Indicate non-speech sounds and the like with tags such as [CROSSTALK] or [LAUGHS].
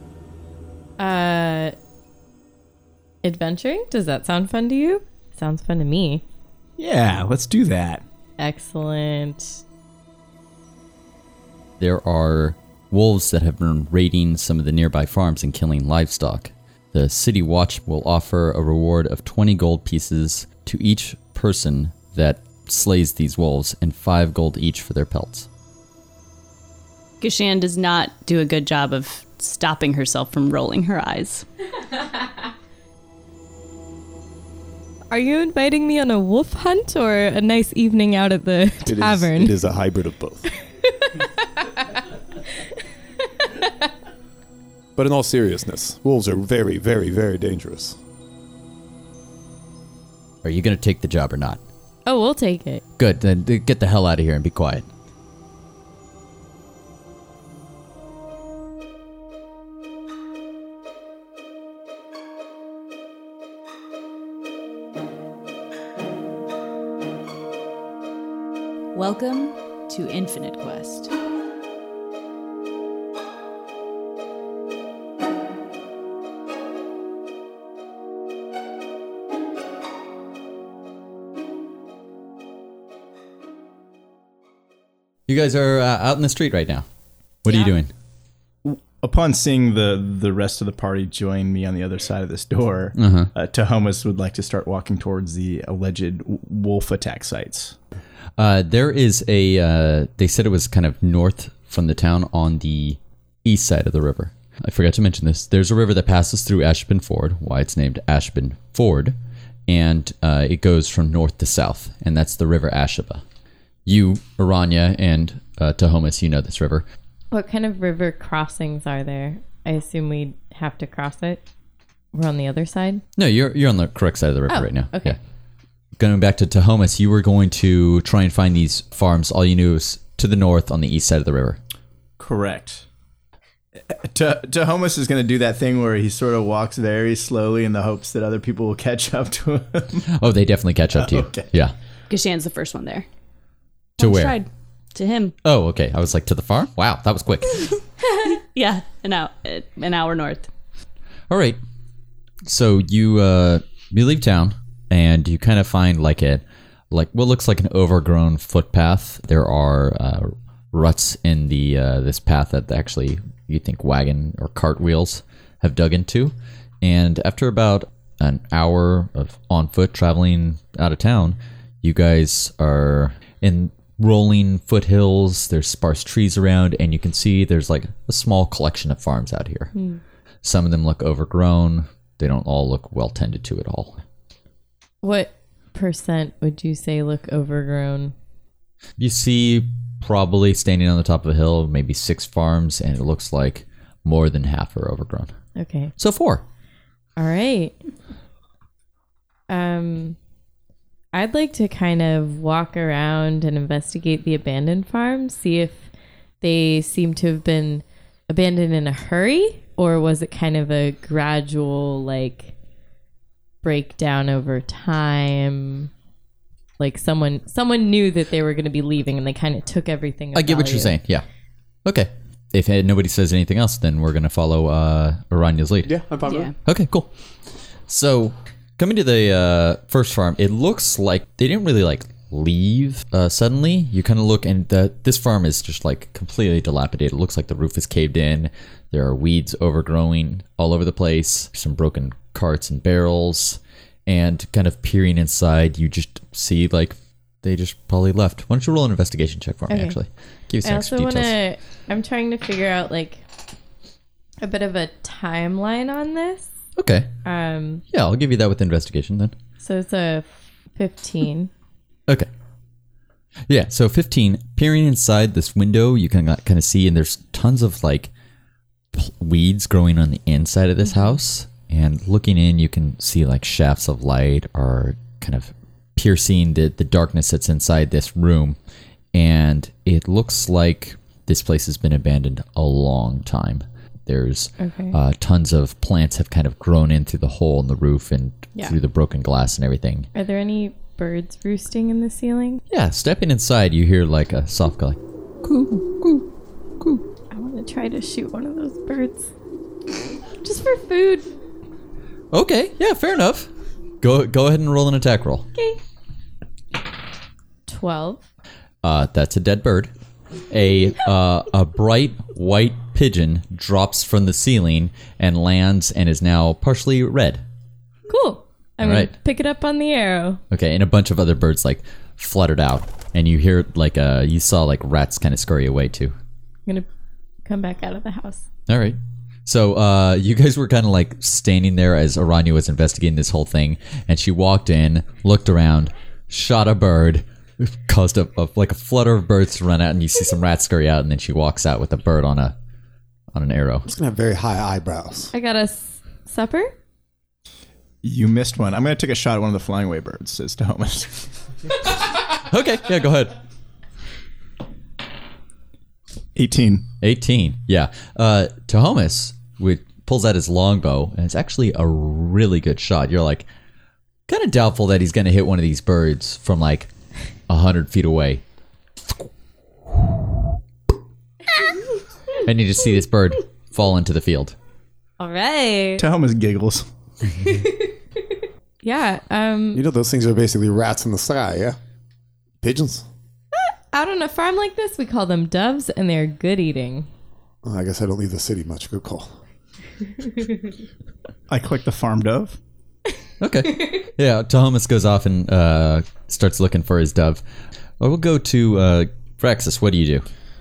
Uh, adventuring? Does that sound fun to you? Sounds fun to me. Yeah, let's do that. Excellent. There are wolves that have been raiding some of the nearby farms and killing livestock. The city watch will offer a reward of 20 gold pieces to each person that slays these wolves and 5 gold each for their pelts. Gashan does not do a good job of stopping herself from rolling her eyes. Are you inviting me on a wolf hunt or a nice evening out at the It is- tavern? it is a hybrid of both. but in all seriousness, wolves are very, very, very dangerous. Are you going to take the job or not? Oh, we'll take it. Good, then d- get the hell out of here and be quiet. Welcome to Infinite Quest. You guys are uh, out in the street right now. What are you doing? Upon seeing the the rest of the party join me on the other side of this door, uh Tahomas would like to start walking towards the alleged w- wolf attack sites. Uh, there is a. Uh, they said it was kind of north from the town on the east side of the river. I forgot to mention this. There's a river that passes through Ashburn Ford. Why it's named Ashburn Ford, and uh, it goes from north to south, and that's the River Ashaba. You, Aranya, and uh, Tahomas, you know this river. What kind of river crossings are there? I assume we have to cross it. We're on the other side. No, you're you're on the correct side of the river Oh, right now. okay. Going back to Tahomas, you were going to try and find these farms. All you knew was to the north on the east side of the river. Correct. Uh, Ta- Tahomas is going to do that thing where he sort of walks very slowly in the hopes that other people will catch up to him. Oh, they definitely catch up to you. Okay. Yeah. Gashan's the first one there. To where? Tried to him. Oh, okay. I was like, to the farm? Wow, that was quick. Yeah, an hour, an hour north. All right. So you uh you leave town and you kind of find like a like what looks like an overgrown footpath. There are uh, ruts in the uh, this path that actually you think wagon or cart wheels have dug into. And after about an hour of on foot traveling out of town, you guys are in rolling foothills. There's sparse trees around, and you can see there's like a small collection of farms out here. Some of them look overgrown. They don't all look well tended to at all. What percent would you say look overgrown? You see, probably standing on the top of a hill, maybe six farms, and it looks like more than half are overgrown. Okay. So four. All right. Um, I'd like to kind of walk around and investigate the abandoned farm, see if they seem to have been abandoned in a hurry, or was it kind of a gradual like breakdown over time? Like someone someone knew that they were going to be leaving, and they kind of took everything. of I get what you're value. saying. Yeah. Okay. If uh, nobody says anything else, then we're gonna follow uh, Aranya's lead. Yeah, I'm fine with Yeah. that. Okay, cool. So coming to the uh, first farm, it looks like they didn't really like leave uh, suddenly. You kind of look, and the, this farm is just like completely dilapidated. It looks like the roof is caved in. There are weeds overgrowing all over the place. Some broken carts and barrels, and kind of peering inside, you just see like they just probably left. Why don't you roll an investigation check for me? Okay. Actually, give you some I extra also want details. to. I'm trying to figure out like a bit of a timeline on this. Okay, Um, yeah, I'll give you that with investigation then. so it's a 15. Okay. Yeah, so 15. Peering inside this window, you can kind of see, and there's tons of like pl- weeds growing on the inside of this Mm-hmm. house. And looking in, you can see like shafts of light are kind of piercing the, the darkness that's inside this room. And it looks like this place has been abandoned a long time. There's Okay. uh, tons of plants have kind of grown in through the hole in the roof and Yeah. through the broken glass and everything. Are there any birds roosting in the ceiling? Yeah, stepping inside, you hear like a soft like, I want to try to shoot one of those birds. Just for food. Okay, yeah, fair enough. Go go ahead and roll an attack roll. Okay. 12. Uh, that's a dead bird. A uh, a bright white pigeon drops from the ceiling and lands and is now partially red. Cool. I'm going to Alright. pick it up on the arrow. Okay, and a bunch of other birds like fluttered out, and you hear like uh you saw like rats kind of scurry away too. I'm going to come back out of the house. All right. So uh, you guys were kind of like standing there as Aranya was investigating this whole thing, and she walked in, looked around, shot a bird, caused a, a like a flutter of birds to run out, and you see some rats scurry out, and then she walks out with a bird on a on an arrow. It's gonna have very high eyebrows. I got a s- supper. [LAUGHS] You missed one. I'm going to take a shot at one of the flying away birds, says [LAUGHS] Thomas. Okay, yeah, go ahead. 18. 18. Yeah. Uh, Tahomas with, pulls out his longbow, and it's actually a really good shot. You're like, kind of doubtful that he's going to hit one of these birds from like 100 feet away. and you just see this bird fall into the field. All right. Thomas giggles. Yeah. Um, You know those things are basically rats in the sky, yeah? Pigeons. out on a farm like this, we call them doves, and they're good eating. Well, I guess I don't leave the city much. Good call. I click the farm dove. Okay. yeah, Tahomas goes off and uh, starts looking for his dove. Well, we'll go to uh, Fraxis. What do you do?